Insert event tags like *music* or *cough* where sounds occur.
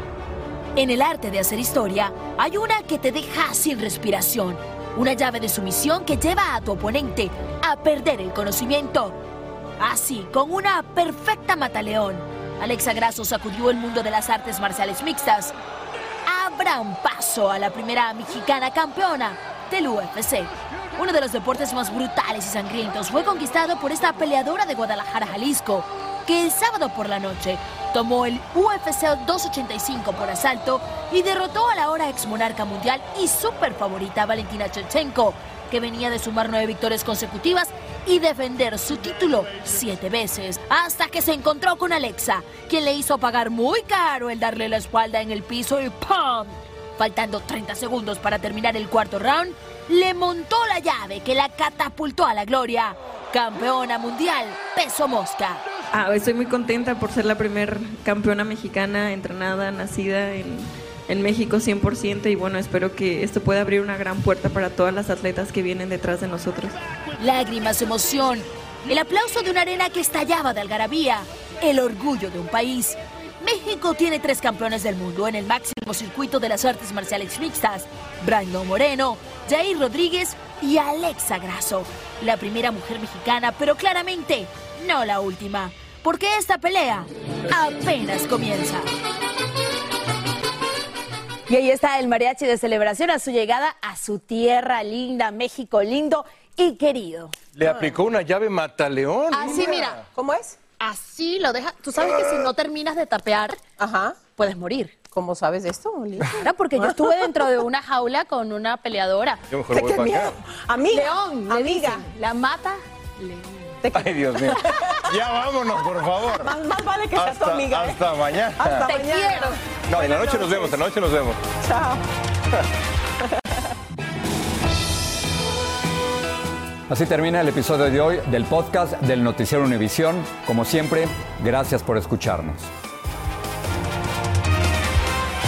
En el arte de hacer historia, hay una que te deja sin respiración, una llave de sumisión que lleva a tu oponente a perder el conocimiento. Así, con una perfecta mataleón, Alexa Grasso sacudió el mundo de las artes marciales mixtas. Abran paso a la primera mexicana campeona del UFC. Uno de los deportes más brutales y sangrientos fue conquistado por esta peleadora de Guadalajara, Jalisco, que el sábado por la noche tomó el UFC 285 por asalto y derrotó a la ahora ex monarca mundial y super favorita Valentina Shevchenko, que venía de sumar nueve victorias consecutivas y defender su título siete veces, hasta que se encontró con Alexa, quien le hizo pagar muy caro el darle la espalda en el piso y ¡pum! Faltando 30 segundos para terminar el cuarto round, le montó la llave que la catapultó a la gloria. Campeona mundial, peso mosca. Ah, estoy muy contenta por ser la primer campeona mexicana entrenada, nacida en, en México 100% y bueno, espero que esto pueda abrir una gran puerta para todas las atletas que vienen detrás de nosotros. Lágrimas, emoción, el aplauso de una arena que estallaba de algarabía, el orgullo de un país. México tiene tres campeones del mundo en el máximo circuito de las artes marciales mixtas. Brandon Moreno, Jair Rodríguez y Alexa Grasso. La primera mujer mexicana, pero claramente no la última. Porque esta pelea apenas comienza. Y ahí está el mariachi de celebración a su llegada a su tierra linda, México lindo y querido. Le aplicó una llave mataleón. Así, mira. ¿Cómo es? Así lo deja. Tú sabes que si no terminas de tapear, puedes morir. ¿Cómo sabes de esto, Lili? Claro, porque yo estuve dentro de una jaula con una peleadora. Yo mejor voy para acá. Amiga, León, le amiga. dicen, la mata León. Ay, Dios mío. *laughs* Ya vámonos, por favor. Más, más vale que seas tu Hasta, amiga. ¿eh? hasta mañana. Hasta Te mañana. quiero. No, en la noche nos vemos, en la noche nos vemos. Chao. *laughs* Así termina el episodio de hoy del podcast del Noticiero Univisión. Como siempre, gracias por escucharnos.